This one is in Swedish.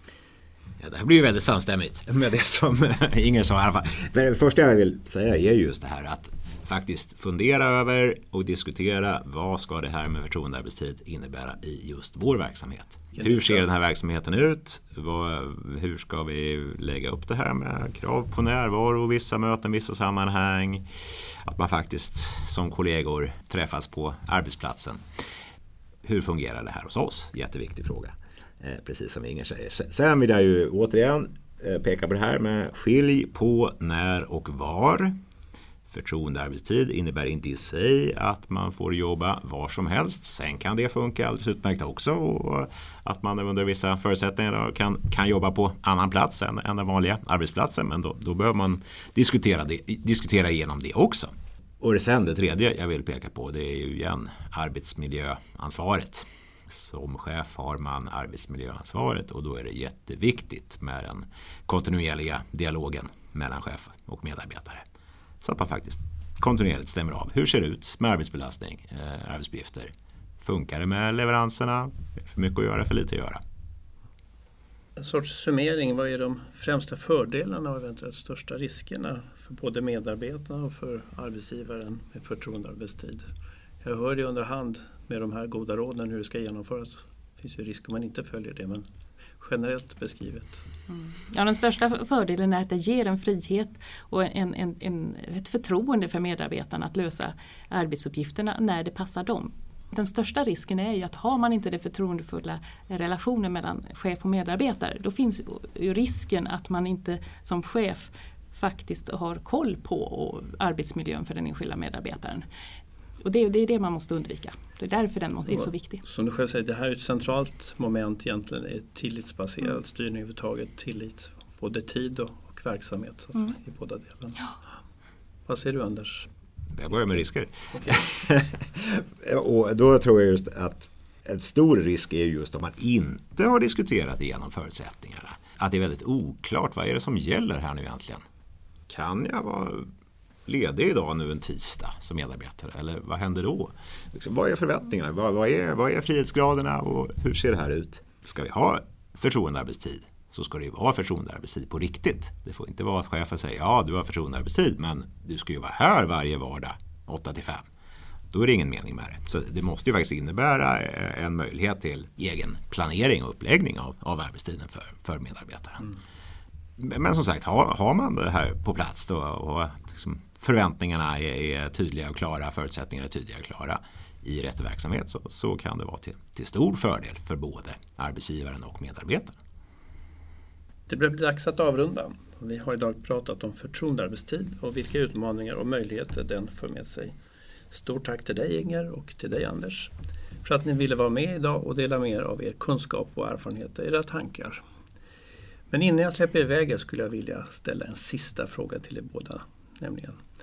Ja, det här blir ju väldigt samstämmigt med det som Inger sa i alla fall. Det första jag vill säga är just det här att faktiskt fundera över och diskutera vad ska det här med förtroendearbetstid innebära i just vår verksamhet. Hur ser den här verksamheten ut? Hur ska vi lägga upp det här med krav på närvaro, vissa möten, vissa sammanhang? Att man faktiskt som kollegor träffas på arbetsplatsen. Hur fungerar det här hos oss? Jätteviktig fråga. Eh, precis som Inger säger. Sen vill jag ju återigen eh, peka på det här med skilj på när och var. Förtroendearbetstid innebär inte i sig att man får jobba var som helst. Sen kan det funka alldeles utmärkt också och att man under vissa förutsättningar kan, kan jobba på annan plats än, än den vanliga arbetsplatsen. Men då, då behöver man diskutera, det, diskutera igenom det också. Och sen det tredje jag vill peka på det är ju igen arbetsmiljöansvaret. Som chef har man arbetsmiljöansvaret och då är det jätteviktigt med den kontinuerliga dialogen mellan chef och medarbetare. Så att man faktiskt kontinuerligt stämmer av. Hur ser det ut med arbetsbelastning, eh, arbetsuppgifter? Funkar det med leveranserna? För mycket att göra, för lite att göra? En sorts summering, vad är de främsta fördelarna och eventuellt största riskerna för både medarbetarna och för arbetsgivaren med förtroendearbetstid? Jag hör det under hand med de här goda råden hur det ska genomföras. Det finns ju risk om man inte följer det men generellt beskrivet. Mm. Ja, den största fördelen är att det ger en frihet och en, en, en, ett förtroende för medarbetarna att lösa arbetsuppgifterna när det passar dem. Den största risken är ju att har man inte den förtroendefulla relationen mellan chef och medarbetare då finns ju risken att man inte som chef faktiskt har koll på arbetsmiljön för den enskilda medarbetaren. Och det, det, är det man måste undvika. Det är därför den är så viktig. Som du själv säger, det här är ett centralt moment egentligen i tillitsbaserad mm. styrning överhuvudtaget. Tillit, både tid och, och verksamhet så mm. i båda delarna. Ja. Vad säger du Anders? Jag börjar med risker. och då tror jag just att en stor risk är just om man inte har diskuterat igenom förutsättningarna. Att det är väldigt oklart, vad är det som gäller här nu egentligen? Kan jag vara ledig idag nu en tisdag som medarbetare? Eller vad händer då? Liksom, vad är förväntningarna? Vad, vad, är, vad är frihetsgraderna och hur ser det här ut? Ska vi ha förtroendearbetstid så ska det ju vara förtroendearbetstid på riktigt. Det får inte vara att chefen säger ja du har förtroendearbetstid men du ska ju vara här varje vardag 8 till 5. Då är det ingen mening med det. Så det måste ju faktiskt innebära eh, en möjlighet till egen planering och uppläggning av, av arbetstiden för, för medarbetaren. Mm. Men som sagt, har, har man det här på plats då och liksom förväntningarna är, är, tydliga och klara, förutsättningarna är tydliga och klara i rätt verksamhet så, så kan det vara till, till stor fördel för både arbetsgivaren och medarbetaren. Det börjar bli dags att avrunda. Vi har idag pratat om förtroendearbetstid och vilka utmaningar och möjligheter den för med sig. Stort tack till dig Inger och till dig Anders för att ni ville vara med idag och dela med er av er kunskap och erfarenheter, era tankar. Men innan jag släpper iväg er skulle jag vilja ställa en sista fråga till er båda. Nämligen